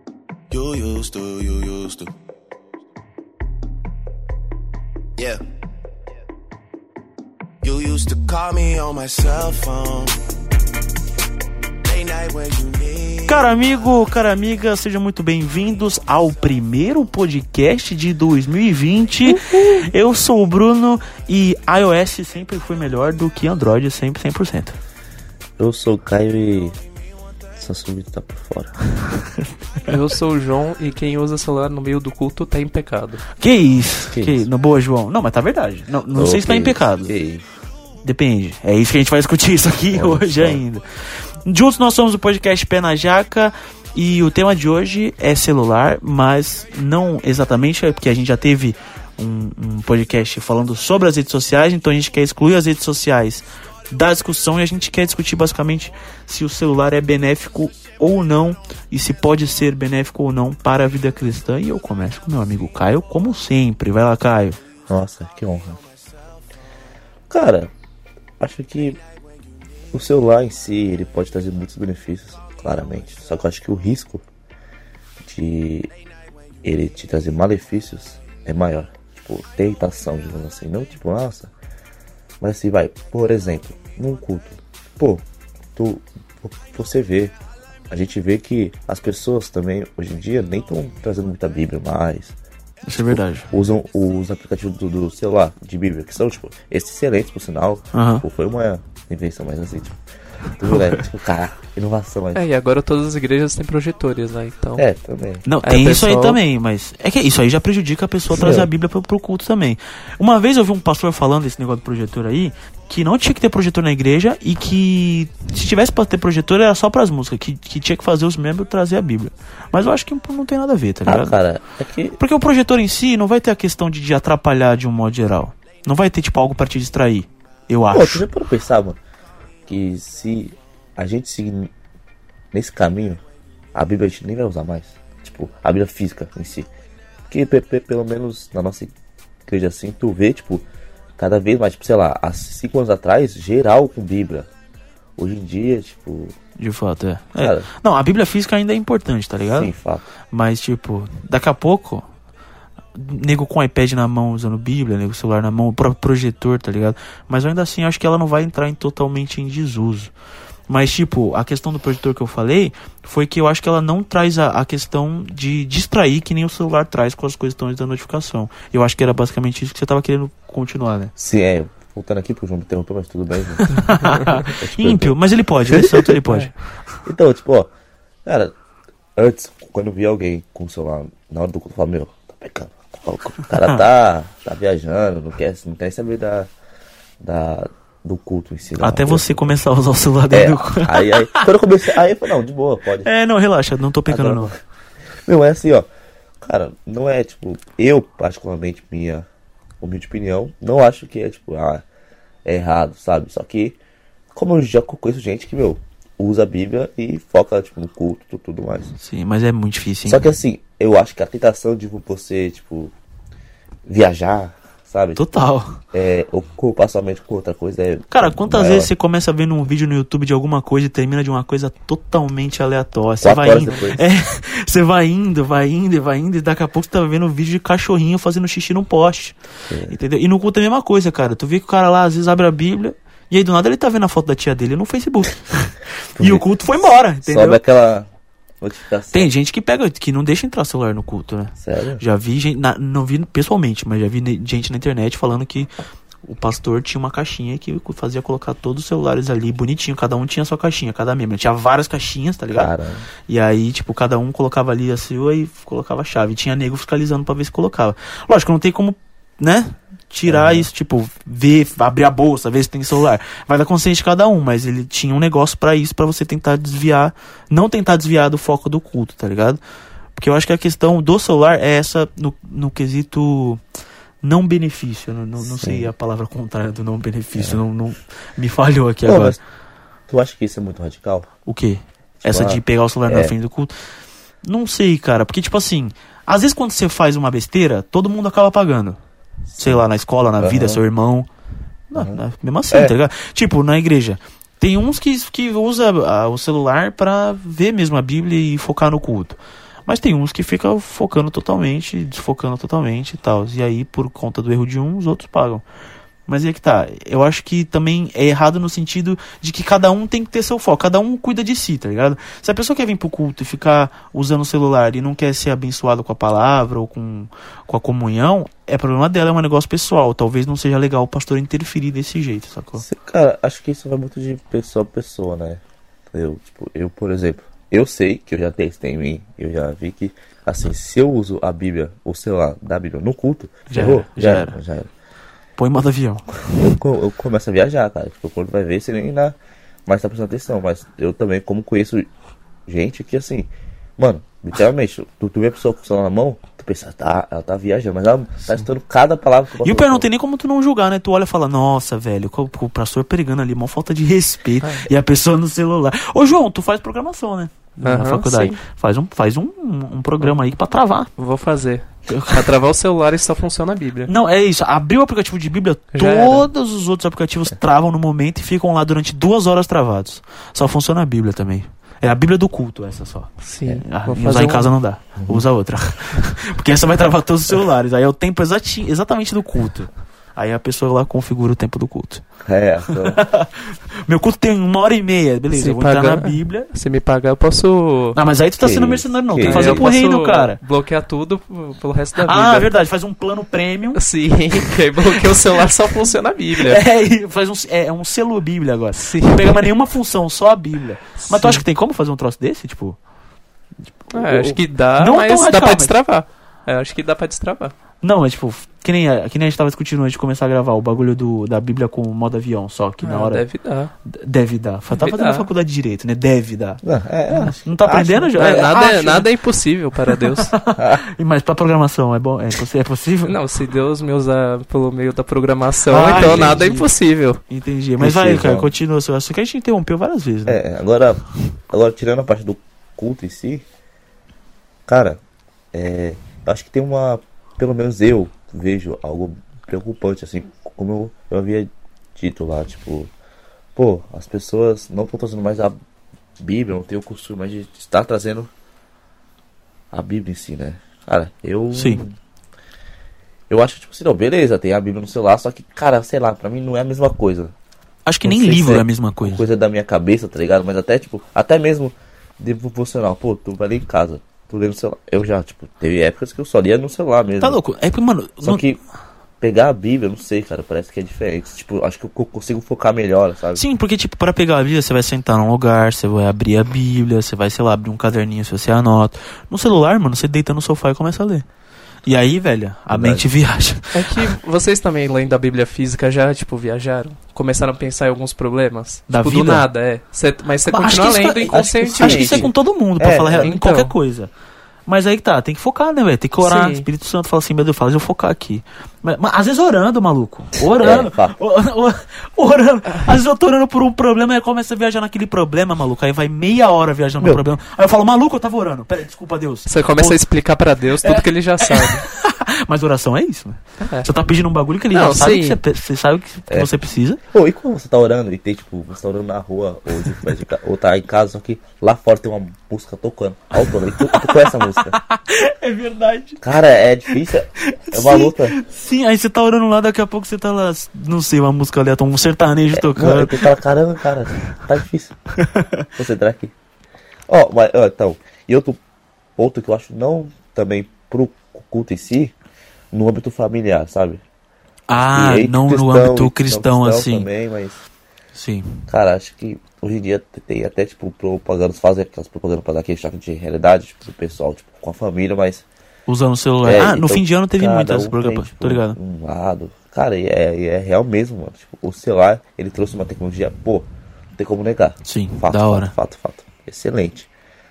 You used to, you used to. Yeah. You used to call me on my cell phone. Late night when you need. Cara amigo, cara amiga, sejam muito bem-vindos ao primeiro podcast de 2020. Eu sou o Bruno e iOS sempre foi melhor do que Android, sempre 100%. Eu sou o Caio e. Samsung tá por fora. Eu sou o João e quem usa celular no meio do culto tá em pecado. Que isso? Que, Que isso? na boa, João. Não, mas tá verdade. Não, não sei se tá em Ok, pecado. ok. Depende. É isso que a gente vai discutir isso aqui Olha hoje só. ainda. Juntos nós somos o podcast Pé na Jaca e o tema de hoje é celular, mas não exatamente, é porque a gente já teve um, um podcast falando sobre as redes sociais, então a gente quer excluir as redes sociais da discussão e a gente quer discutir basicamente se o celular é benéfico ou não e se pode ser benéfico ou não para a vida cristã. E eu começo com meu amigo Caio, como sempre. Vai lá, Caio. Nossa, que honra. Cara, acho que o celular em si ele pode trazer muitos benefícios, claramente. Só que eu acho que o risco de ele te trazer malefícios é maior. Tipo, ter irritação, digamos assim. Não tipo, nossa. Mas assim, vai, por exemplo, num culto. Pô, tu, você vê. A gente vê que as pessoas também, hoje em dia, nem estão trazendo muita Bíblia mais Isso é verdade. usam os aplicativos do, do celular de Bíblia, que são, tipo, excelentes, por sinal. Aham. Tipo, foi uma invenção, mas assim, tipo, tudo é, tipo, caraca, inovação, mas... É, e agora todas as igrejas têm projetores, né? Então. É, também. Não, Aí tem o isso aí pessoal- também, mas é que isso aí já prejudica a pessoa Sim, trazer é. a Bíblia pro, pro culto também. Uma vez eu vi um pastor falando desse negócio do projetor aí, que não tinha que ter projetor na igreja e que se tivesse pra ter projetor era só pras músicas, que, que tinha que fazer os membros trazer a Bíblia. Mas eu acho que não tem nada a ver, tá Ah, ligado? cara, é que... Porque o projetor em si não vai ter a questão de, de atrapalhar de um modo geral. Não vai ter, tipo, algo pra te distrair, eu Pô, tu acho. já parou pra pensar, mano, que se a gente seguir nesse caminho, a Bíblia a gente nem vai usar mais. Tipo, a Bíblia física em si. Que pe- pe- pelo menos na nossa igreja assim, tu vê, tipo, cada vez mais, tipo, sei lá, há cinco anos atrás, geral com Bíblia. Hoje em dia, tipo, De fato, é. É. Cara. Não, a Bíblia física ainda é importante, tá ligado? Sim, fato. Mas, tipo, daqui a pouco, nego com iPad na mão usando Bíblia, nego com celular na mão, o próprio projetor, tá ligado? Mas ainda assim, acho que ela não vai entrar em totalmente em desuso. Mas, tipo, a questão do projetor que eu falei foi que eu acho que ela não traz a, a questão de distrair que nem o celular traz com as questões da notificação. Eu acho que era basicamente isso que você tava querendo continuar, né? Sim, é. Voltando aqui, porque o João me interrompeu, mas tudo bem. né? João. Ímpio, mas ele pode, ele é santo, ele pode. Então, tipo, ó. Cara, antes, quando eu via alguém com o celular na hora do culto, eu falava, meu, tá pecando. tá maluco. O cara tá, tá viajando, não quer, não quer saber da, da, do culto em si. não. Até você começar a usar o celular É, dentro do cu. aí, aí, quando eu comecei, aí eu falei, não, de boa, pode. É, não, relaxa, não tô pecando, Agora- não. Não, é assim, ó. Cara, não é, tipo, eu, particularmente, minha humilde opinião, não acho que é, tipo, ah, é errado, sabe? Só que, como eu já conheço gente que, meu, usa a Bíblia e foca, tipo, no culto e tudo mais. Sim, mas é muito difícil, hein? Só que, assim, eu acho que a tentação de você, tipo, viajar, sabe? Total. É, ocupar sua mente com outra coisa é. Cara, quantas maior. vezes você começa vendo um vídeo no YouTube de alguma coisa e termina de uma coisa totalmente aleatória? Você Quatro vai horas indo. depois. É, você vai indo, vai indo, e vai indo, e daqui a pouco você tá vendo um vídeo de cachorrinho fazendo xixi no poste. Entendeu? E no culto é a mesma coisa, cara. Tu vê que o cara lá às vezes abre a Bíblia. E aí, do nada, ele tá vendo a foto da tia dele no Facebook. e o culto foi embora, Sobe entendeu? aquela notificação. Tem gente que pega, que não deixa entrar celular no culto, né? Sério? Já vi gente, na- não vi pessoalmente, mas já vi ne- gente na internet falando que o pastor tinha uma caixinha que co- fazia colocar todos os celulares ali bonitinho, cada um tinha sua caixinha, cada membro. Tinha várias caixinhas, tá ligado? Cara, E aí, tipo, cada um colocava ali a sua e f- colocava a chave. E tinha nego fiscalizando pra ver se colocava. Lógico, não tem como, né? É. Tirar isso, tipo, ver, abrir a bolsa, ver se tem celular. Vai da consciência de cada um, mas ele tinha um negócio pra isso, pra você tentar desviar, não tentar desviar do foco do culto, tá ligado? Porque eu acho que a questão do celular é essa no, no quesito não benefício. eu Não, não, não Sim. sei a palavra contrária do não benefício, não, não- me falhou aqui Pô, agora. mas tu acha que isso é muito radical? O quê? Essa de pegar o celular na é. frente do culto? Não sei, cara. Porque, tipo assim, às vezes quando você faz uma besteira, todo mundo acaba pagando. Sei lá, na escola, na vida, Aham. seu irmão. Na- na- mesmo assim, É. tá ligado? Tipo, na igreja. Tem uns que, que usa ah, o celular pra ver mesmo a Bíblia e focar no culto. Mas tem uns que fica focando totalmente, desfocando totalmente e tal. E aí, por conta do erro de um, os outros pagam. Mas aí é que tá. Eu acho que também é errado no sentido de que cada um tem que ter seu foco. Cada um cuida de si, tá ligado? Se a pessoa quer vir pro culto e ficar usando o celular e não quer ser abençoado com a palavra ou com, com a comunhão, é problema dela, é um negócio pessoal. Talvez não seja legal o pastor interferir desse jeito, sacou? Cê- Cara, acho que isso vai muito de pessoa a pessoa, né? Eu, tipo, eu, por exemplo, eu sei que eu já testei em mim, eu já vi que, assim, se eu uso a Bíblia, ou sei lá, da Bíblia no culto, Já ferrou, era, já era. já era. Põe em modo avião. Eu, co- eu começo a viajar, cara. Tipo, quando vai ver, você nem na, mais tá prestando atenção. Mas eu também, como conheço gente que, assim, mano, literalmente, tu, tu vê a pessoa com o celular na mão, tu pensa, tá, ela tá viajando, mas ela tá estudando cada palavra que eu E o boto pior, no não tem nem como tu não julgar, né? Tu olha e fala, nossa, velho, co- o pastor pregando ali, mó falta de respeito. E a pessoa no celular. Ô, João, tu faz programação, né? Na Aham, faculdade. sim. Faz, um, faz um, um programa aí pra travar. Vou fazer. Pra travar o celular e só funciona a Bíblia. Não, é isso. Abriu o aplicativo de Bíblia, Já era. É. todos os outros aplicativos travam no momento e ficam lá durante duas horas travados. Só funciona a Bíblia também. É a Bíblia do culto, essa só. Sim. Ah, vou e usar fazer em um- casa não dá. Usa outra. Porque essa vai travar todos os celulares. Aí é o tempo exati- exatamente do culto. Aí a pessoa lá configura o tempo do culto. cu. É, então, Meu culto tem uma hora e meia, beleza. Se eu vou entrar pagar- na Bíblia. Se me pagar, eu posso. É, Ah, mas aí tu tá Que sendo isso, mercenário, não. que Tem que isso. fazer eu pro posso reino, cara. Bloquear tudo p- pelo resto da vida. Ah, é verdade. Faz um plano premium. Sim, que aí bloqueia o celular só funciona a Bíblia. É, e faz um, é, é um selo Bíblia agora. Sim. Não pega mais nenhuma função, só a Bíblia. Mas tu Sim. acha que tem como fazer um troço desse? Tipo, É, acho que dá, Não tão mas dá radical, pra mas- destravar. É, acho que dá pra destravar. não, é tipo, que nem, a, que nem a gente tava discutindo antes de começar a gravar o bagulho do, da Bíblia com o modo avião, só que na Ah, hora Deve dar. d- deve dar. Fa- Tá Deve fazendo a dar. faculdade de direito, né? Deve dar. não, é, é, Não tá aprendendo, Não, já? É, nada, é, acho, nada é impossível para Deus. né? E Mas pra programação é bom? É, possi- é possível? Não, se Deus me usar pelo meio da programação, Ah, então nada é entendi. impossível. Entendi. Mas vai, Possível. cara, continua o seu assunto que a gente interrompeu várias vezes, né? É, agora, agora tirando a parte do culto em si, cara, é, eu acho que tem uma, pelo menos eu vejo algo preocupante, assim, como eu, eu havia dito lá, tipo, pô, as pessoas não estão trazendo mais a Bíblia, não tem o costume mais de estar trazendo a Bíblia em si, né? Cara, eu Sim. eu acho, tipo assim, não, beleza, tem a Bíblia no celular, só que, cara, sei lá, pra mim não é a mesma coisa Acho que não nem sei se livro é é a mesma coisa. coisa da minha cabeça, tá ligado? Mas até, tipo, até mesmo devocional. Pô, tu vai ler em casa, tu lê no celular. Eu já, tipo, teve épocas que eu só lia no celular mesmo. Tá louco? É porque, mano, Só não- que pegar a Bíblia, não sei, cara, parece que é diferente. Tipo, acho que eu consigo focar melhor, sabe? Sim, porque, tipo, pra pegar a Bíblia, você vai sentar num lugar, você vai abrir a Bíblia, você vai, sei lá, abrir um caderninho se você anota. No celular, mano, você deita no sofá e começa a ler. E aí, velho, a Verdade. mente viaja. É que vocês também, lendo a Bíblia física, já, tipo, viajaram? Começaram a pensar em alguns problemas? Da tipo, do vida? nada, é. Cê- mas você Mas acho continua que isso lendo tá- inconscientemente. Acho que isso é com todo mundo, pra É, falar real, em então. qualquer coisa. Mas aí que tá, tem que focar, né, velho? Tem que orar. Sim. Espírito Santo fala assim, meu Deus, faz eu focar aqui. Mas, mas às vezes orando, maluco. Orando. É, fato. O- o- orando. Às vezes eu tô orando por um problema e começa a viajar naquele problema, maluco. Aí vai meia hora viajando no Meu. problema. Aí eu falo, maluco, eu tava orando. Pera, desculpa, Deus. Você começa a explicar pra Deus É. tudo que ele já sabe. Mas oração é isso, né? É. Você tá pedindo um bagulho que ele Não, já sabe sim. que você, pe- você sabe que que É. você precisa. Pô, e quando você tá orando e tem, tipo, você tá orando na rua ou, de- mas de ca- ou tá em casa, só que lá fora tem uma música tocando. Alto, né? tu, tu conhece a música. É verdade. Cara, é difícil. É uma luta. Sim, aí você tá orando lá, daqui a pouco você tá lá, não sei, uma música aleatória, um sertanejo Mano, eu tocando. tô falando, caramba, cara, tá difícil. Concentrar aqui. Ó, mas, ó, então, e outro ponto que eu acho não também pro culto em si, no âmbito familiar, sabe? Ah, E aí, não no cristão, âmbito não cristão, assim. Também, mas, Sim. cara, acho que hoje em dia t- tem até, tipo, propagandas, fazem aquelas propagandas pra dar aquele choque de realidade, tipo, do pessoal, tipo, com a família, mas... Usando o celular. é, ah, no então, fim de ano teve cada muitas um programas. tem, tipo, tô ligado. Um lado. Cara, e é, e é real mesmo, mano. Tipo, o celular, ele trouxe uma tecnologia, pô, não tem como negar. Sim, Fato, da fato, hora. Fato, fato. Excelente.